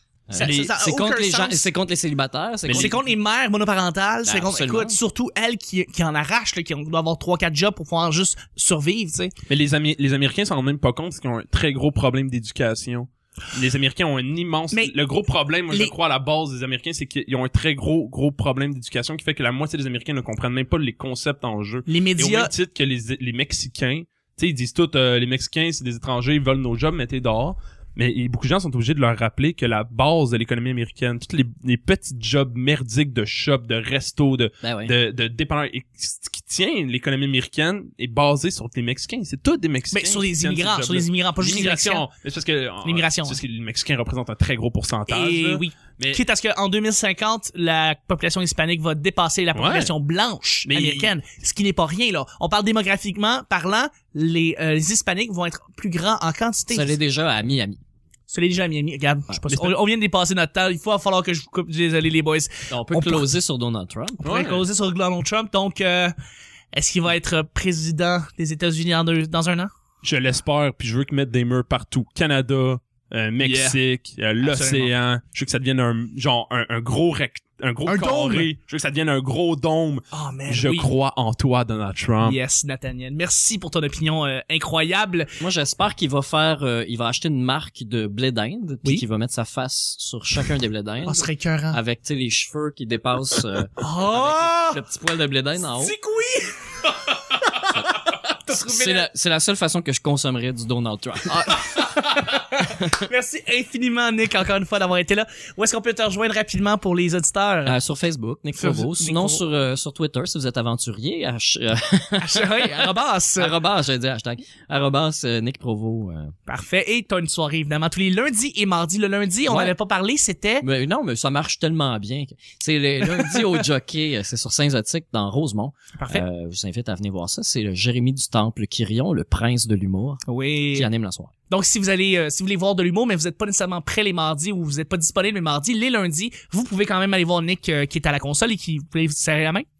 Euh, Ça- les- ça- ça a c'est aucun contre les gens, sens. c'est contre les célibataires, c'est Mais contre, C'est contre les mères monoparentales, c'est Ben, contre absolument. écoute, surtout elles qui, qui en arrachent, là, qui ont- doivent avoir trois quatre jobs pour pouvoir juste survivre, tu sais. Mais les, Ami- les Américains s'en rendent même pas compte parce qu'ils ont un très gros problème d'éducation. Les Américains ont un immense... Mais- le gros problème, moi, les- je crois, à la base des Américains, c'est qu'ils ont un très gros, gros problème d'éducation qui fait que la moitié des Américains ne comprennent même pas les concepts en jeu. Les Et au même médias, titre que les, les Mexicains, tu sais, ils disent tout, euh, les Mexicains, c'est des étrangers, ils veulent nos jobs, mettez dehors. Mais et beaucoup de gens sont obligés de leur rappeler que la base de l'économie américaine, tous les, les petits jobs merdiques de shop, de resto, de, Ben ouais. de, de dépanneurs. Et ce qui tient l'économie américaine est basé sur les Mexicains. C'est tout des Mexicains. mais ben, sur qui les tiennent immigrants, ce sur les job-là. immigrants, pas juste les L'immigration. Mais c'est parce que, L'immigration, c'est parce que les Mexicains représentent un très gros pourcentage. Et là. oui. Mais, Quitte à ce qu'en 2050, la population hispanique va dépasser la Ouais. population blanche Mais- américaine, ce qui n'est pas rien là. On parle démographiquement parlant, les, euh, les hispaniques vont être plus grands en quantité. Ça l'est déjà à Miami. Soleil déjà à Miami. Regarde, je sais pas mais si- on, on vient de dépasser notre temps. Il va falloir que je vous coupe. Désolé les boys. On peut On closer sur Donald Trump. On pourrait Ouais. causer sur Donald Trump. Donc, euh, est-ce qu'il va être président des États-Unis en deux- dans un an? je l'espère, puis je veux qu'ils mettent des murs partout. Canada, euh, Mexique, euh, l'océan. Je veux que ça devienne un, genre, un, un gros rect, un gros Un carré. dôme. Je veux que ça devienne un gros dôme. Oh man, je oui. crois en toi, Donald Trump. Yes, Nathaniel. Merci pour ton opinion euh, incroyable. Moi, j'espère qu'il va faire, euh, il va acheter une marque de blé d'Inde, puis Oui. qu'il va mettre sa face sur chacun des blés d'Inde, Oh, ce serait écœurant. avec tu sais, les cheveux qui dépassent euh, Ah. Oh! le petit poil de blé d'Inde en haut. C'est que oui! T'as trouvé C'est la- Ah. la, c'est la seule façon que je consommerais du Donald Trump. Merci infiniment, Nick, encore une fois, d'avoir été là. Où est-ce qu'on peut te rejoindre rapidement pour les auditeurs? Euh, sur Facebook, Nick Sur- Provo. Nick Sinon, Provo. sur, euh, sur Twitter, si vous êtes aventurier, h- euh, Ah, oui, arrobas. arrobas, j'ai dit hashtag, arrobas euh, Nick Provo. euh. Parfait. Et t'as une soirée, évidemment, tous les lundis et mardis. Le lundi, on Ouais. n'avait pas parlé, c'était... Mais non, mais ça marche tellement bien. que- C'est le lundi au jockey, euh, c'est sur Saint-Zotique, dans Rosemont. Parfait. Euh, je vous invite à venir voir ça. C'est le Jérémy du Temple Quirion, le prince de l'humour, Oui. qui anime la soirée. Donc, si vous allez, euh, si vous voulez voir de l'humour, mais vous n'êtes pas nécessairement prêt les mardis ou vous n'êtes pas disponible les mardis, les lundis, vous pouvez quand même aller voir Nick euh, qui est à la console et qui vous pouvez vous serrer la main.